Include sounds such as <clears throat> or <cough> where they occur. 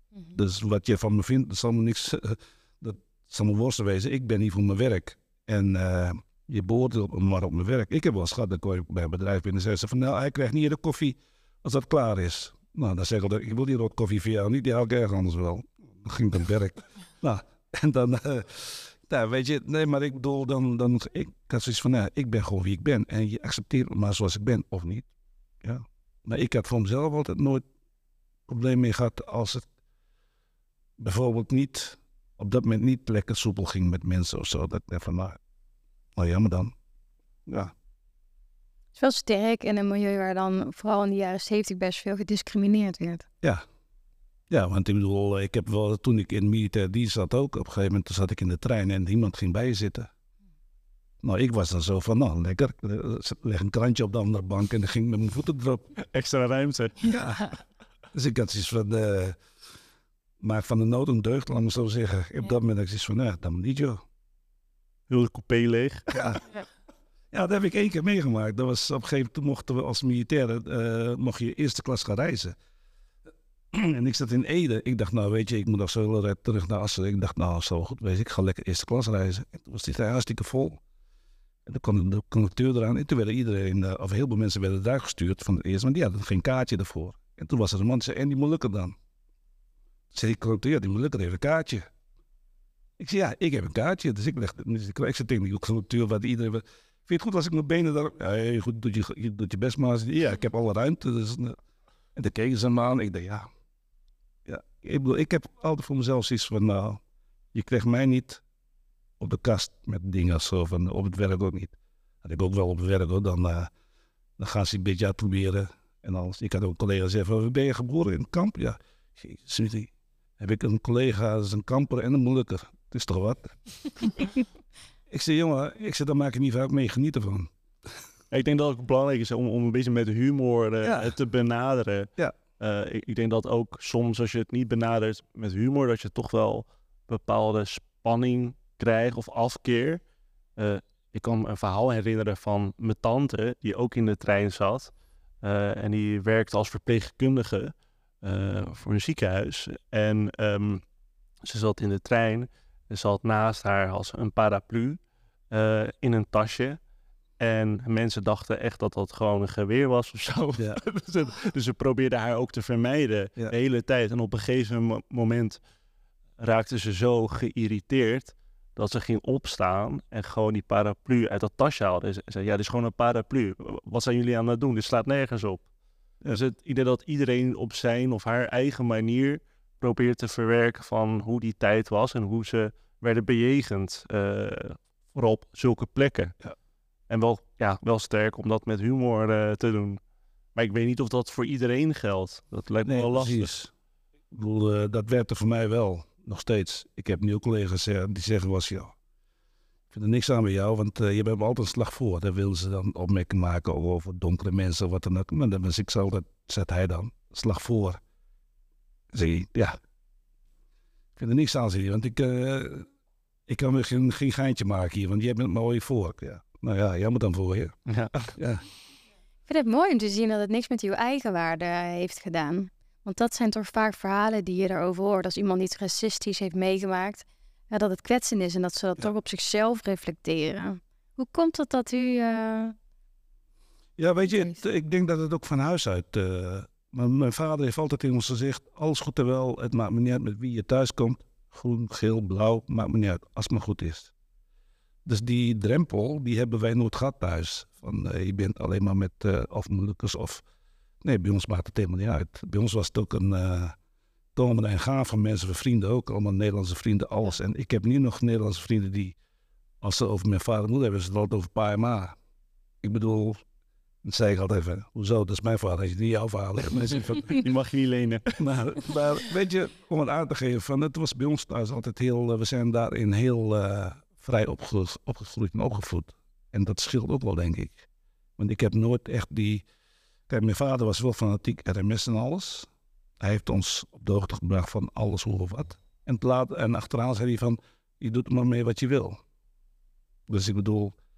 Dus wat je van me vindt, dat zal me niks, <laughs> dat zal me worsten wezen. Ik ben hier voor mijn werk. En eh, je beoordeelt me maar op mijn werk. Ik heb wel eens gehad, dan kom je bij een bedrijf binnen en zeggen ze van, nou, hij krijgt niet de koffie als dat klaar is. Nou, dan zeg ik ik wil die rot koffie voor jou niet, die haal ik ergens anders wel. Dan ging ik aan het werk. <laughs> nou, en dan, eh, nou, weet je, nee, maar ik bedoel, dan, dan ik had zoiets van, nou, ik ben gewoon wie ik ben. En je accepteert me maar zoals ik ben, of niet. Ja. Maar ik had voor mezelf altijd nooit probleem mee gehad als het bijvoorbeeld niet, op dat moment niet lekker soepel ging met mensen of zo. Dat ik van, nou, nou jammer dan. Ja, Het is wel sterk in een milieu waar dan vooral in de jaren 70 best veel gediscrimineerd werd. Ja, want ik bedoel, ik heb wel, toen ik in militair dienst zat ook, op een gegeven moment zat ik in de trein en iemand ging bij je zitten. Nou, ik was dan zo van, nou, lekker, eh, leg een krantje op de andere bank en dan ging ik met mijn voeten erop. Extra ruimte. Ja. <laughs> dus ik had zoiets van, eh, maak van de nood een deugd, laat me zo zeggen. Op Ja. dat moment had ik zoiets van, nou, dat moet niet joh. Heel de coupé leeg. <laughs> Ja. ja, dat heb ik één keer meegemaakt. Dat was op een gegeven moment, toen mochten we als militairen, eh, mocht je eerste klas gaan reizen. <clears throat> en ik zat in Ede. Ik dacht, nou weet je, ik moet nog zo heel red terug naar Assen. Ik dacht, nou, zo goed wezen, ik ga lekker eerste klas reizen. En toen was die trein hartstikke vol. En toen kwam de conducteur eraan. En toen werden iedereen, eh, of heel veel mensen werden eruit gestuurd van het eerste. Want die hadden geen kaartje ervoor. En toen was er een man die zei, en die moet lukken dan. Zei die conducteur, die lukken, heeft een kaartje. Ik zei, ja, ik heb een kaartje. Dus ik leg, dus ik, zei tegen die conducteur, wat iedereen... Vind je het goed als ik mijn benen daar... Ja, goed, doe je, je doet je best maar. Ja, ik heb alle ruimte. Dus, eh, en toen keken ze me aan. Ik dacht, ja... ja ik, bedoel, ik heb altijd voor mezelf zoiets van, nou... Je krijgt mij niet op de kast met dingen of zo. Van, op het werk ook niet. Had ik ook wel op het werk hoor. Dan, eh, dan gaan ze een beetje uitproberen. En alles. Ik had ook een collega van, ben je geboren in een kamp? Ja. Jezus. Heb ik een collega, dat is een kamper en een moeilijker. Het is toch wat? <laughs> ik zei, jongen, ik zei, daar maak ik niet vaak mee, geniet ervan. Ik denk dat het ook belangrijk is om, om een beetje met humor eh, Ja. te benaderen. Ja. Eh, ik, ik denk dat ook soms als je het niet benadert met humor, dat je toch wel bepaalde spanning krijgt of afkeer. Eh, ik kan me een verhaal herinneren van mijn tante, die ook in de trein zat. eh, en die werkte als verpleegkundige eh, voor een ziekenhuis. En ehm, ze zat in de trein. En ze had naast haar als een paraplu eh, in een tasje. En mensen dachten echt dat dat gewoon een geweer was of zo. Ja. <laughs> dus, dus ze probeerden haar ook te vermijden Ja. de hele tijd. En op een gegeven mo- moment raakte ze zo geïriteerd dat ze ging opstaan en gewoon die paraplu uit dat tasje haalde. En ze zei, ja, dit is gewoon een paraplu. Wat zijn jullie aan het doen? Dit slaat nergens op. Dus het idee dat iedereen op zijn of haar eigen manier probeert te verwerken van hoe die tijd was en hoe ze werden bejegend. eh, vooral op zulke plekken. Ja. En wel, ja, wel sterk om dat met humor eh, te doen. Maar ik weet niet of dat voor iedereen geldt. Dat lijkt me wel lastig. precies. Ik bedoel, eh, dat werkte voor mij wel, nog steeds. Ik heb ook collega's eh, die zeggen was, ja, ik vind er niks aan bij jou, want eh, je bent me altijd een slag voor. Daar willen ze dan opmerkingen maken over donkere mensen, wat dan ook. Maar dan was ik zo, dat zet hij dan, slag voor. Je, ja, ik vind er niks aan, zie je, want ik, eh, ik kan weer geen, geen geintje maken hier, want jij bent mooi voor. Ja. Nou ja, jij moet dan voor je. Ja. Ja. Ik vind het mooi om te zien dat het niks met uw eigen waarde heeft gedaan. Want dat zijn toch vaak verhalen die je daarover hoort. Als iemand iets racistisch heeft meegemaakt, ja, dat het kwetsend is en dat ze dat Ja. toch op zichzelf reflecteren. Hoe komt het dat u... eh, Ja, weet je, het- ik denk dat het ook van huis uit. maar mijn vader heeft altijd tegen ons gezegd: alles goed en wel. Het maakt me niet uit met wie je thuis komt. Groen, geel, blauw, maakt me niet uit. Als het maar goed is. Dus die drempel, die hebben wij nooit gehad thuis. Van eh, je bent alleen maar met of moeilijkers of. Nee, bij ons maakt het helemaal niet uit. Bij ons was het ook een tomen en gaan van mensen, van vrienden ook. Allemaal Nederlandse vrienden, alles. En ik heb nu nog Nederlandse vrienden die, als ze over mijn vader en moeder hebben, ze het altijd over pa en ma. Ik bedoel, dan zei ik altijd even, hoezo, dat is mijn vader, dat is niet jouw vader. <laughs> Die mag je niet lenen. <laughs> maar, maar weet je, om het aan te geven, van, het was bij ons thuis altijd heel, eh, we zijn daarin heel eh, vrij opge- opgegroeid en opgevoed. En dat scheelt ook wel, denk ik. Want ik heb nooit echt die... Kijk, mijn vader was wel fanatiek RMS en alles. Hij heeft ons op de hoogte gebracht van alles hoe of wat. En, te laat, en achteraan zei hij van, je doet maar mee wat je wil. Dus ik bedoel,